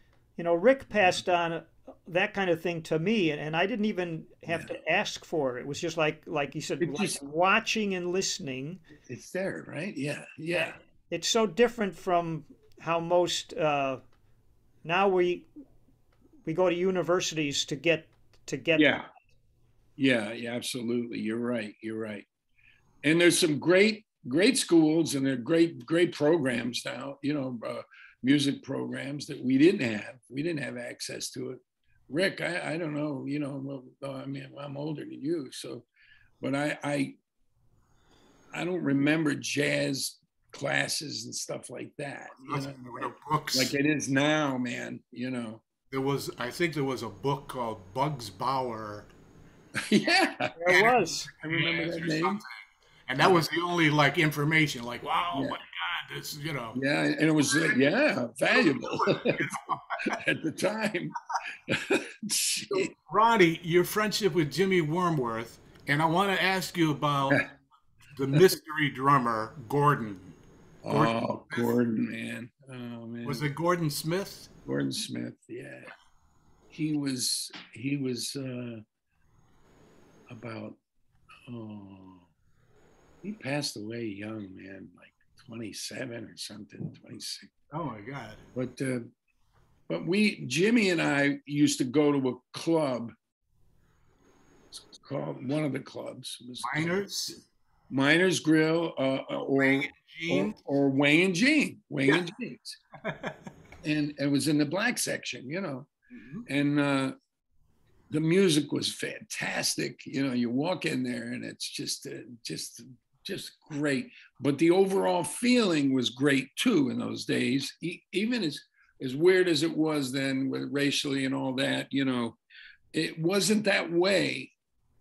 you know, Rick passed on that kind of thing to me, and I didn't even have yeah. to ask for it. It was just like, like you said, like just, watching and listening. It's there, right? Yeah, yeah. It's so different from how most uh, now we we go to universities to get to get. Yeah, yeah, yeah. Absolutely, you're right. You're right. And there's some great great schools and they're great great programs now. You know. Uh, music programs that we didn't have. We didn't have access to it. Rick, I, I don't know, you know, well, I mean, I'm older than you, so, but I, I, I don't remember jazz classes and stuff like that. You know, books. Like it is now, man. You know. There was, I think, there was a book called Bugs Bower. yeah, there was. I remember that name. And that was the only like information. Like, wow, yeah. my it's you know. Yeah, and it was uh, yeah valuable at the time. Ronnie, your friendship with Jimmy Wormworth, and I want to ask you about the mystery drummer Gordon. Gordon oh, Smith. Gordon, man. Oh man. Was it Gordon Smith? Gordon Smith, yeah. He was he was uh about oh he passed away young, man, like 27 or something, 26. Oh my God. But uh, but we Jimmy and I used to go to a club. It's called one of the clubs. was Miners. Miners Grill, uh, uh or, Wang or, or Wang and Gene, Wang yeah. and Gene's, and it was in the black section, you know, mm-hmm. and uh, the music was fantastic. You know, you walk in there and it's just uh, just just great. But the overall feeling was great too in those days. Even as as weird as it was then with racially and all that, you know, it wasn't that way